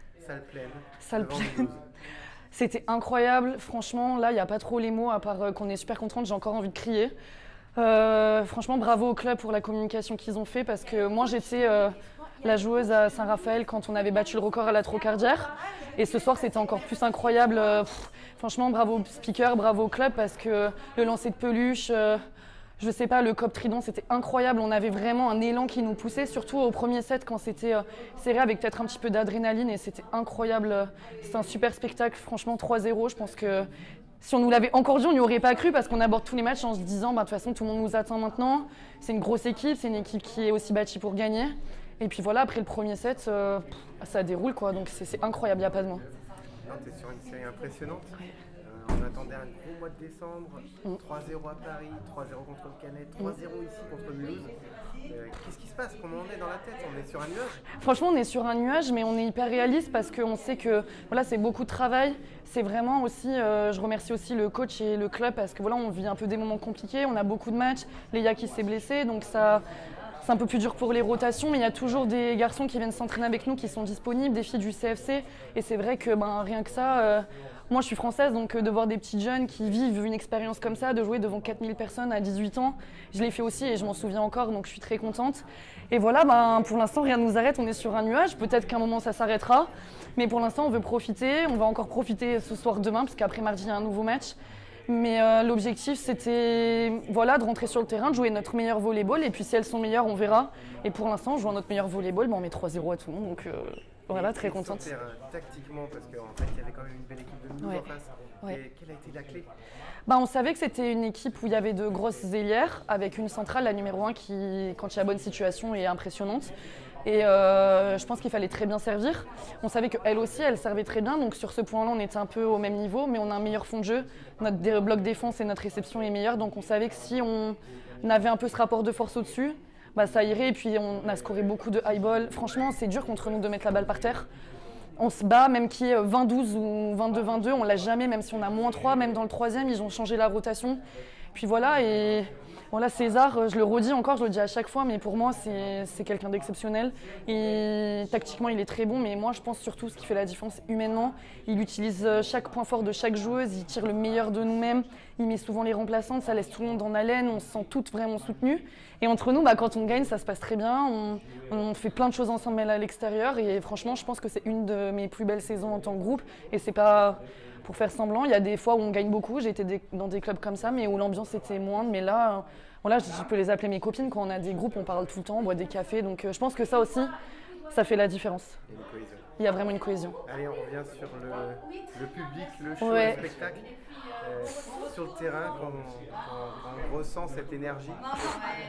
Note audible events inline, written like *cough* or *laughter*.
salle pleine. Salle pleine. *laughs* C'était incroyable. Franchement, là, il n'y a pas trop les mots, à part euh, qu'on est super contente. J'ai encore envie de crier. Euh, franchement, bravo au club pour la communication qu'ils ont fait parce que moi, j'étais euh, la joueuse à Saint-Raphaël quand on avait battu le record à la trocardière. Et ce soir, c'était encore plus incroyable. Pff, franchement, bravo au speaker, bravo au club parce que le lancer de peluche, euh, je sais pas, le cop trident, c'était incroyable. On avait vraiment un élan qui nous poussait, surtout au premier set quand c'était euh, serré avec peut-être un petit peu d'adrénaline et c'était incroyable. C'était un super spectacle, franchement 3-0. Je pense que si on nous l'avait encore dit, on n'y aurait pas cru parce qu'on aborde tous les matchs en se disant, bah, de toute façon, tout le monde nous attend maintenant. C'est une grosse équipe, c'est une équipe qui est aussi bâtie pour gagner. Et puis voilà, après le premier set, euh, ça déroule quoi, donc c'est c'est incroyable, il n'y a pas de mots. Non, t'es sur une série impressionnante. On attendait un gros mois de décembre. Mm. 3-0 à Paris, 3-0 contre le Canet, 3-0 ici contre Mulhouse. Euh, Qu'est-ce qui se passe? Comment on est dans la tête? On est sur un nuage Franchement, on est sur un nuage, mais on est hyper réaliste parce qu'on sait que voilà, c'est beaucoup de travail. C'est vraiment aussi, euh, je remercie aussi le coach et le club parce que voilà, on vit un peu des moments compliqués. On a beaucoup de matchs. Léa qui s'est blessée, donc ça, c'est un peu plus dur pour les rotations. Mais il y a toujours des garçons qui viennent s'entraîner avec nous, qui sont disponibles, des filles du CFC. Et c'est vrai que ben, rien que ça. euh, moi, je suis française, donc euh, de voir des petites jeunes qui vivent une expérience comme ça, de jouer devant 4000 personnes à 18 ans, je l'ai fait aussi et je m'en souviens encore, donc je suis très contente. Et voilà, ben, pour l'instant, rien ne nous arrête, on est sur un nuage. Peut-être qu'à un moment, ça s'arrêtera. Mais pour l'instant, on veut profiter. On va encore profiter ce soir, demain, parce qu'après mardi, il y a un nouveau match. Mais euh, l'objectif, c'était voilà, de rentrer sur le terrain, de jouer notre meilleur volleyball. Et puis, si elles sont meilleures, on verra. Et pour l'instant, on joue notre meilleur volleyball. Ben, on met 3-0 à tout le monde. Donc, euh, voilà, très contente. terrain, tactiquement, parce qu'en fait, il y avait quand même une belle équipe de Ouais. en face. Ouais. Et quelle a été la clé? Bah, on savait que c'était une équipe où il y avait de grosses ailières, avec une centrale, la numéro 1, qui, quand il y a bonne situation, est impressionnante. Et euh, je pense qu'il fallait très bien servir. On savait qu'elle aussi, elle servait très bien. Donc sur ce point-là, on était un peu au même niveau, mais on a un meilleur fond de jeu. Notre bloc défense et notre réception est meilleur. Donc on savait que si on avait un peu ce rapport de force au-dessus, bah, ça irait. Et puis on a scoré beaucoup de high ball. Franchement, c'est dur contre nous de mettre la balle par terre. On se bat, même qui est 20-12 ou 22-22, on l'a jamais, même si on a moins 3, même dans le troisième, ils ont changé la rotation. Puis voilà, et voilà, César, euh, je le redis encore, je le dis à chaque fois, mais pour moi, c'est quelqu'un d'exceptionnel. Et tactiquement, il est très bon, mais moi, je pense surtout ce qui fait la différence humainement. Il utilise euh, chaque point fort de chaque joueuse, il tire le meilleur de nous-mêmes, il met souvent les remplaçantes, ça laisse tout le monde en haleine, on se sent toutes vraiment soutenues. Et entre nous, bah, quand on gagne, ça se passe très bien. On, on fait plein de choses ensemble à l'extérieur. Et franchement, je pense que c'est une de mes plus belles saisons en tant que groupe. Et c'est pas pour faire semblant. Il y a des fois où on gagne beaucoup. J'ai été des- dans des clubs comme ça, mais où l'ambiance était moindre. Mais là, euh, voilà, je, je peux les appeler mes copines. Quand on a des groupes, on parle tout le temps, on boit des cafés. Donc euh, je pense que ça aussi, ça fait la différence. Et une cohésion. Il y a vraiment une cohésion. Allez, on revient sur le, le public, le show, Ouais. le spectacle. Euh, sur le terrain, quand on, ressent cette énergie,